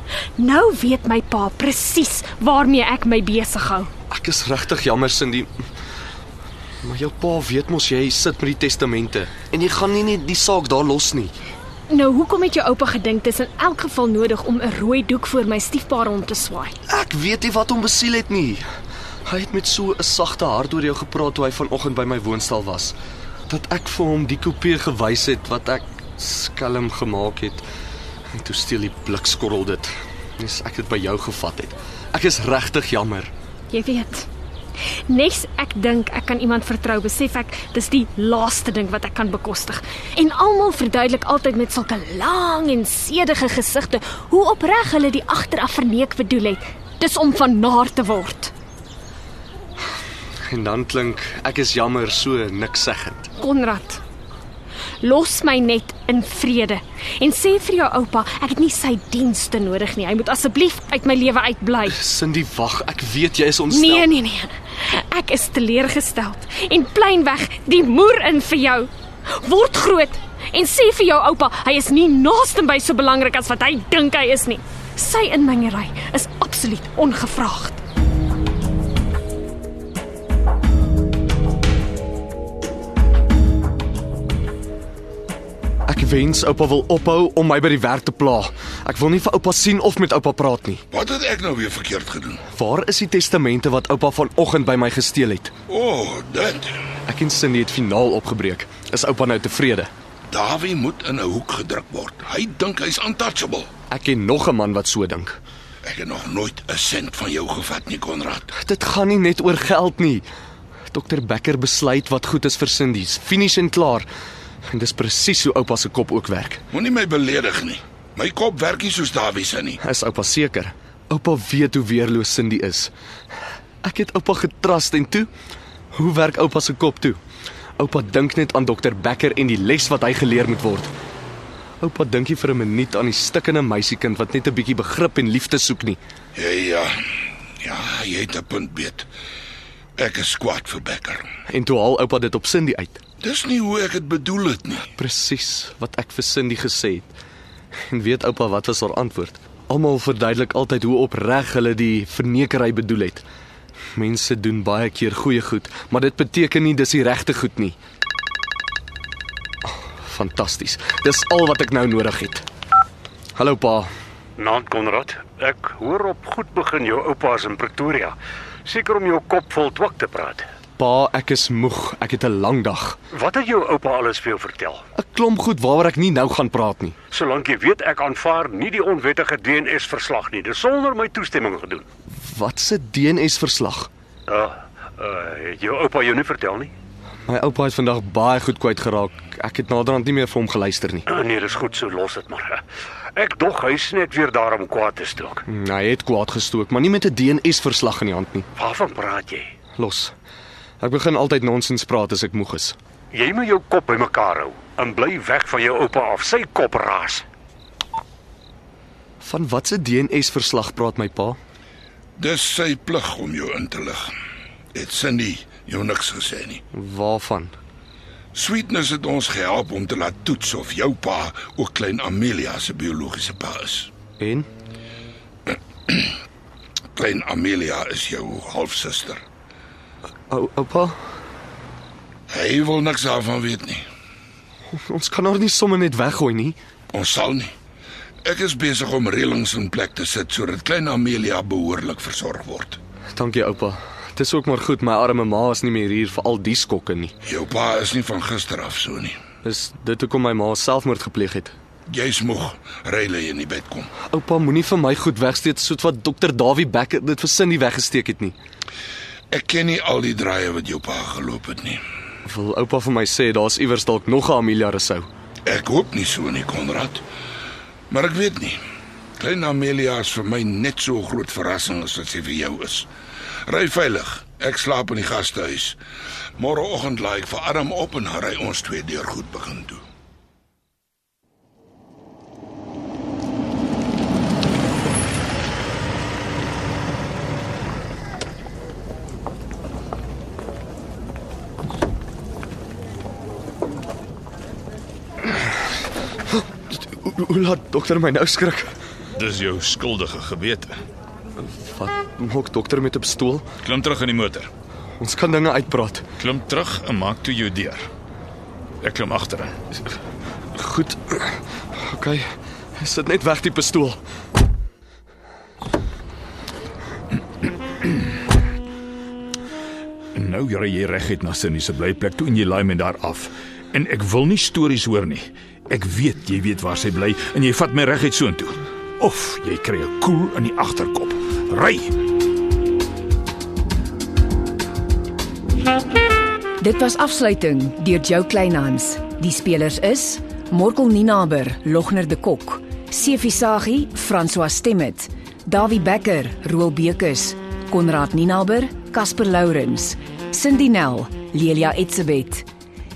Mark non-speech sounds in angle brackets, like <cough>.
Nou weet my pa presies waarmee ek my besig hou. Ek is regtig jammer Cindy. Maar jou pa weet mos jy sit met die testamente en jy gaan nie net die saak daar los nie. Nou hoekom het jou oupa gedink dis in elk geval nodig om 'n rooi doek voor my stiefpa rond te swaai? Ek weet nie wat hom besiel het nie. Hy het met so 'n sagte hart oor jou gepraat toe hy vanoggend by my woonstel was. Dat ek vir hom die kopie gewys het wat ek skelm gemaak het. En toe steel die blikskorrel dit. Dis ek dit by jou gevat het. Ek is regtig jammer. Jy weet. Nes ek dink ek kan iemand vertrou, besef ek dis die laaste ding wat ek kan bekostig. En almal verduidelik altyd met sulke lang en sedige gesigte hoe opreg hulle die agteraf verneek bedoel het. Dis om van naar te word. En dan klink ek is jammer so niks seggend. Konrad. Los my net in vrede en sê vir jou oupa, ek het nie sy dienste nodig nie. Hy moet asseblief uit my lewe uitbly. Cindy, wag, ek weet jy is ontstel. Nee, nee, nee. Ek is teleurgesteld en pleinweg die moer in vir jou. Word groot en sê vir jou oupa, hy is nie naaste by so belangrik as wat hy dink hy is nie. Sy inmengery is absoluut ongevraagd. Ek wens oupa wil ophou om my by die werk te pla. Ek wil nie vir oupa sien of met oupa praat nie. Wat het ek nou weer verkeerd gedoen? Waar is die testamente wat oupa vanoggend by my gesteel het? O, oh, dit. Ek en Cindy het finaal opgebreek. Is oupa nou tevrede? Dawie moet in 'n hoek gedruk word. Hy dink hy's untouchable. Ek ken nog 'n man wat so dink. Ek het nog nooit 'n sent van jou gevat nie, Konrad. Dit gaan nie net oor geld nie. Dr Becker besluit wat goed is vir Cindy's. Finies en klaar. En dis presies hoe oupa se kop ook werk. Moenie my beledig nie. My kop werk nie soos Dawie se nie. Is oupa seker? Oupa weet hoe weerloos Cindy is. Ek het oupa getrust en toe, hoe werk oupa se kop toe? Oupa dink net aan dokter Becker en die les wat hy geleer moet word. Oupa dink nie vir 'n minuut aan die stikkende meisiekind wat net 'n bietjie begrip en liefde soek nie. Ja, ja. Ja, jy het 'n punt beet. Ek is kwaad vir Becker. En toe haal oupa dit op Cindy uit. Dis nie hoe ek dit bedoel het nie. Presies wat ek vir Cindy gesê het. En weet oupa wat was haar antwoord? Almal verduidelik altyd hoe opreg hulle die vernekery bedoel het. Mense doen baie keer goeie goed, maar dit beteken nie dis die regte goed nie. Oh, Fantasties. Dis al wat ek nou nodig het. Hallo pa. Naam Konrad. Ek hoor op goed begin jou oupa's in Pretoria. Seker om jou kop vol twak te praat. Pa, ek is moeg. Ek het 'n lang dag. Wat het jou oupa alles vir jou vertel? 'n Klomp goed waaroor ek nie nou gaan praat nie. Solank jy weet ek aanvaar nie die onwettige DNS verslag nie. Dis sonder my toestemming gedoen. Wat se DNS verslag? Uh, uh het jou oupa jou nie vertel nie? My oupa het vandag baie goed kwyt geraak. Ek het naderhand nie meer vir hom geluister nie. Uh, <clears throat> nee, dis goed so, los dit maar. Ek dog hy's net weer daar om kwaad te stook. Hm, Hy het kwaad gestook, maar nie met 'n DNS verslag in die hand nie. Waarvan praat jy? Los. Ek begin altyd nonsens praat as ek moeg is. Jy moet jou kop bymekaar hou en bly weg van jou oupa af. Sy kop raas. Van watse DNS verslag praat my pa? Dis sy plig om jou in te lig. Het Cindy jou niks gesê nie. Waarvan? Sweetness het ons gehelp om te laat toets of jou pa ook klein Amelia se biologiese pa is. En Klein Amelia is jou halfsuster. ou oupa, Hy wil niks daarvan weet nie. ons kan haar nie sommer net weggooi nie. Ons sal nie. Ek is besig om reëlings in plek te sit sodat klein Amelia behoorlik versorg word. Dankie oupa. Dis ook maar goed my arme ma is nie meer hier vir al die skokke nie. Jou pa is nie van gister af so nie. Dis dit hoekom my ma selfmoord gepleeg het. Jy's moeg. Ry lê in die bed kom. Oupa moenie vir my goed wegsteek soos wat dokter Dawie Becker dit vir Cindy weggesteek het nie. Ek ken nie al die draaie wat jou pa geloop het nie. Wil oupa vir my sê daar's iewers dalk nog 'n Amelia Rousseau? Ek hoop nie so nie, Konrad. Maar ek weet nie. Klein Amelia is vir my net so 'n groot verrassing as wat sy vir jou is. Ry veilig. Ek slaap in die gastehuis. Môreoggend laai ek vir Adam op en ry ons twee deur goed begin toe. Hoe- Hoe laat dokter my nou skrik? Dis jou skuldige gewete. Wat maak dokter met 'n pistool? Klim terug in die motor. Ons kan dinge uitpraat. Klim terug en maak toe jou deur. Ek klim agterin. Goed. <clears throat> OK. Sit net weg die pistool. En nou ry jy reguit na Cindy se blyplek toe en jy laai my daar af. En ek wil nie stories hoor nie. Ek weet jy weet waar sy bly en jy vat my reguit soontoe. Of jy kry 'n koel in die agterkop. Ry. Dit was afsluiting deur Jo Kleinhans. Die spelers is Morkel Ninaber, Logner de Kok, Sefi Sagie, François Stemmet, Dawie Becker, Roel Bekus, Konrad Ninaber, Casper Lourens, Cindy Nel, Lelia Etzebeth.